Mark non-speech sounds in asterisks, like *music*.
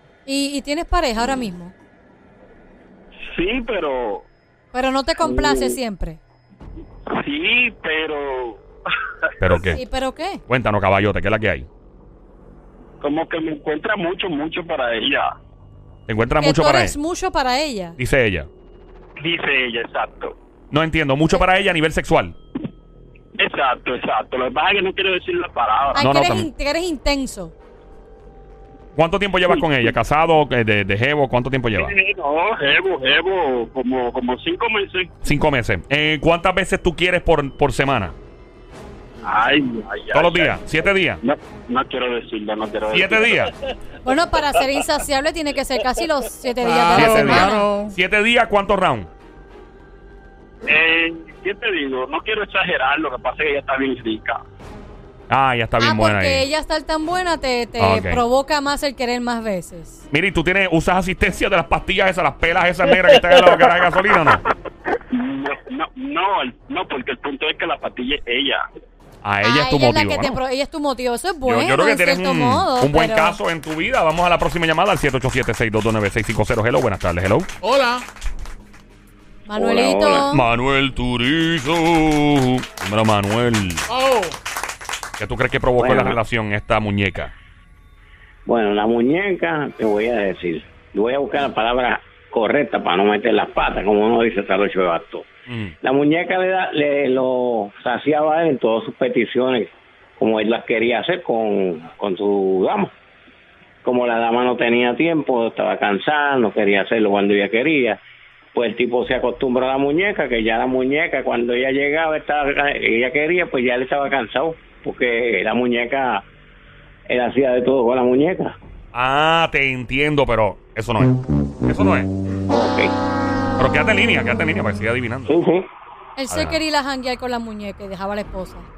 Y, y tienes pareja ahora mismo, Sí, pero... pero no te complace Uh. siempre. Sí, pero... *laughs* ¿Pero qué? ¿Y pero qué? Cuéntanos, caballote, ¿qué es la que hay? Como que me encuentra mucho, mucho para ella. ¿Te encuentras que mucho tú para eres ella? mucho para ella. Dice ella. Dice ella, exacto. No entiendo, mucho para ella a nivel sexual. Exacto, exacto. Lo que pasa es que no quiero decir las palabras. Ay, Ah, No, que, no, eres también. in- que eres intenso. ¿Cuánto tiempo llevas con ella? ¿Casado? eh, ¿De, de jevo? ¿Cuánto tiempo llevas? Sí, No, jevo, jevo, como, como cinco meses. Cinco meses. Eh, ¿Cuántas veces tú quieres por, por semana? Ay, ay, ay. ¿Todos los ay. días? ¿Siete días? No, no quiero decirlo, no quiero ¿Siete decirlo. días? Bueno, para ser insaciable tiene que ser casi los siete días de la Claro, Ah, Siete días. semana. claro. ¿Siete días? ¿Cuántos rounds? Eh, ¿Qué te digo? No quiero exagerar, lo que pasa es que ella está bien rica. Ah, ya está bien ah, buena porque ahí. ella estar tan buena te, te Ok. provoca más el querer más veces. Mira, ¿y tú tienes, usas asistencia de las pastillas esas, las pelas esas negras que están en la cara de gasolina o no? No, no, no, el- no, porque el punto es que la patilla es ella. A ella Ah, es tu ella motivo. la que te ¿no? pro- ella es tu motivo. Eso es Yo- bueno, yo, creo que en tienes cierto un, modo, un buen pero- caso en tu vida. Vamos a la próxima llamada al 787-622-9650. Hello, buenas tardes. Hello. Hola. Manuelito. Hola, Manuel Turizo. Hombre, Manuel. Oh. ¿Qué tú crees que provocó Bueno. la relación esta muñeca? Bueno, la muñeca, te voy a decir. Voy a buscar la palabra correcta para no meter las patas, como uno dice hasta el ocho de basto. Mm. La muñeca le, da- le lo saciaba a él en todas sus peticiones, como él las quería hacer con, con su dama. Como la dama no tenía tiempo, estaba cansada, no quería hacerlo cuando ella quería, pues el tipo se acostumbra a la muñeca, que ya la muñeca cuando ella llegaba, estaba, ca- ella quería, pues ya él estaba cansado, porque la muñeca, él hacía de todo con la muñeca. Ah, te entiendo, pero eso no es. Eso no es. Ok, Pero quédate en línea, quédate en línea para que siga adivinando. sí, sí. Él se Adelante. quería ir a janguear con la muñeca y dejaba a la esposa.